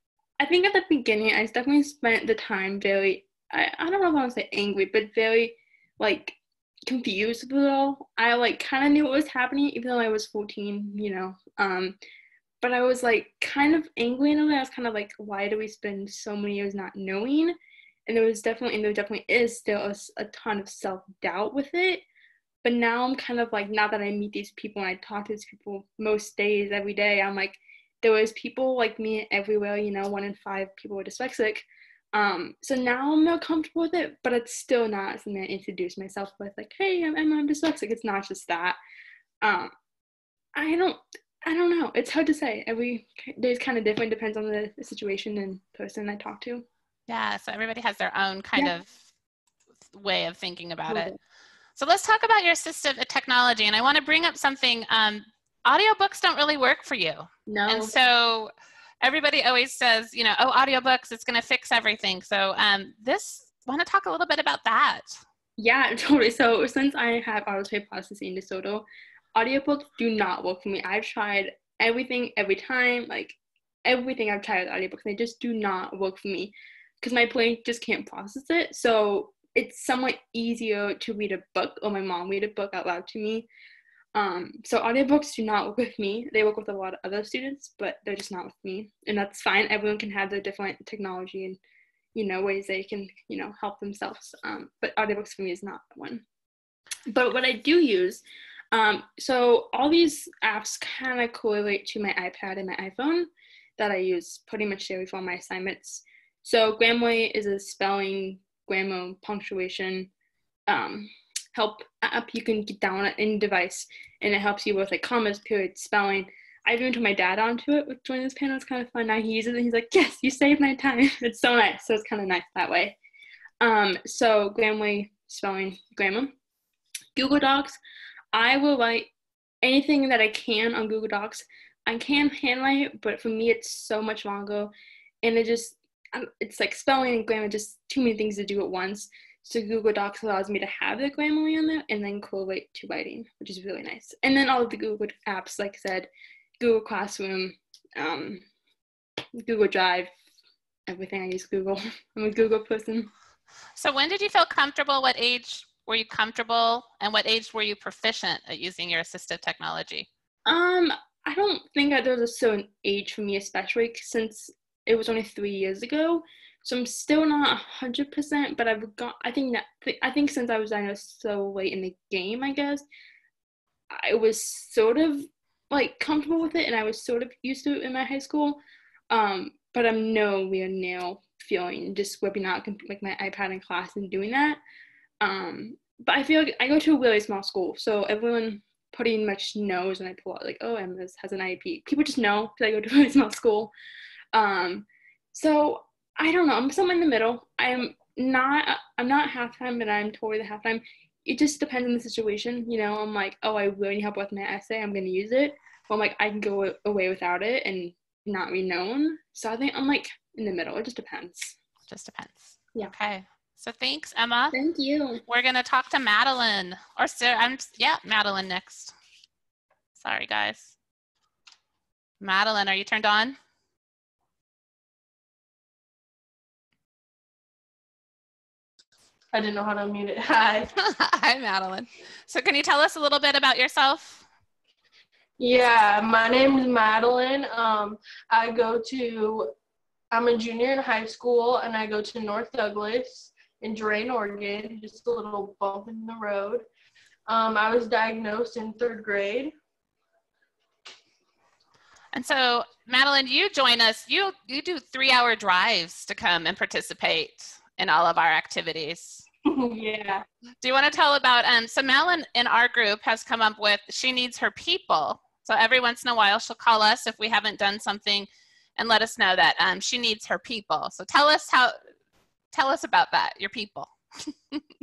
I think at the beginning, I definitely spent the time very, I, I don't know if I want to say angry, but very like confused with it all. I like kind of knew what was happening, even though I was 14, you know. Um, but I was like kind of angry in a way. I was kind of like, why do we spend so many years not knowing? And there was definitely, and there definitely is still a, a ton of self doubt with it. But now I'm kind of like, now that I meet these people and I talk to these people most days, every day, I'm like, there was people like me everywhere, you know, one in five people were dyslexic. Um, so now I'm more comfortable with it, but it's still not something I introduce myself with, like, hey, I'm, Emma, I'm dyslexic. It's not just that. Um, I don't, I don't know. It's hard to say. Every day is kind of different. Depends on the, situation and person I talk to. Yeah. So everybody has their own kind yeah. of way of thinking about it. So let's talk about your assistive technology. And I want to bring up something. Um, audiobooks don't really work for you. No. And so everybody always says, you know, oh, audiobooks, it's going to fix everything. So um, this, want to talk a little bit about that? Yeah, totally. So since I have auditory processing disorder, audiobooks do not work for me. I've tried everything every time, like everything I've tried with audiobooks, they just do not work for me because my brain just can't process it. So it's somewhat easier to read a book or my mom read a book out loud to me. Um, so audiobooks do not work with me. They work with a lot of other students, but they're just not with me. And that's fine. Everyone can have their different technology and, you know, ways they can, you know, help themselves. Um, but audiobooks for me is not one. But what I do use um, so all these apps kind of correlate to my iPad and my iPhone that I use pretty much daily for my assignments. So Grammarly is a spelling, grammar, punctuation um, help app you can get down any device, and it helps you with like commas, periods, spelling. I even turned my dad onto it with joining this panel. It's kind of fun. Now he uses it. he's like, "Yes, you saved my time." it's so nice. So it's kind of nice that way. Um, so Grammarly spelling grammar. Google Docs I will write anything that I can on Google Docs. I can handwrite, but for me, it's so much longer, and it just it's like spelling and grammar, just too many things to do at once. So Google Docs allows me to have the Grammarly on there and then correlate to writing, which is really nice. And then all of the Google apps, like I said, Google Classroom, um, Google Drive, everything I use Google. I'm a Google person. So when did you feel comfortable? What age were you comfortable and what age were you proficient at using your assistive technology? Um, I don't think that there was a certain age for me, especially since it was only three years ago. So I'm still not hundred percent, but I've got. I think that I think since I was diagnosed so late in the game, I guess I was sort of like comfortable with it, and I was sort of used to it in my high school. Um, but I'm nowhere near feeling just whipping out like my iPad in class and doing that. Um, but I feel like I go to a really small school, so everyone pretty much knows when I pull out like, oh, Emma has an IEP. People just know because I go to a really small school. Um, so I don't know. I'm somewhere in the middle. I'm not. I'm not half time, but I'm totally the half time. It just depends on the situation. You know, I'm like, oh, I really need help with my essay. I'm gonna use it. But I'm like, I can go away without it and not be known. So I think I'm like in the middle. It just depends. Just depends. Yeah. Okay. So thanks, Emma. Thank you. We're gonna talk to Madeline or Sarah. I'm yeah, Madeline next. Sorry, guys. Madeline, are you turned on? I didn't know how to mute it. Hi. Hi, Madeline. So can you tell us a little bit about yourself? Yeah, my name is Madeline. Um, I go to, I'm a junior in high school and I go to North Douglas in Drain, Oregon, just a little bump in the road. Um, I was diagnosed in third grade. And so, Madeline, you join us. You you do three hour drives to come and participate in all of our activities. yeah. Do you want to tell about um? So Madeline in our group has come up with she needs her people. So every once in a while she'll call us if we haven't done something, and let us know that um she needs her people. So tell us how tell us about that, your people.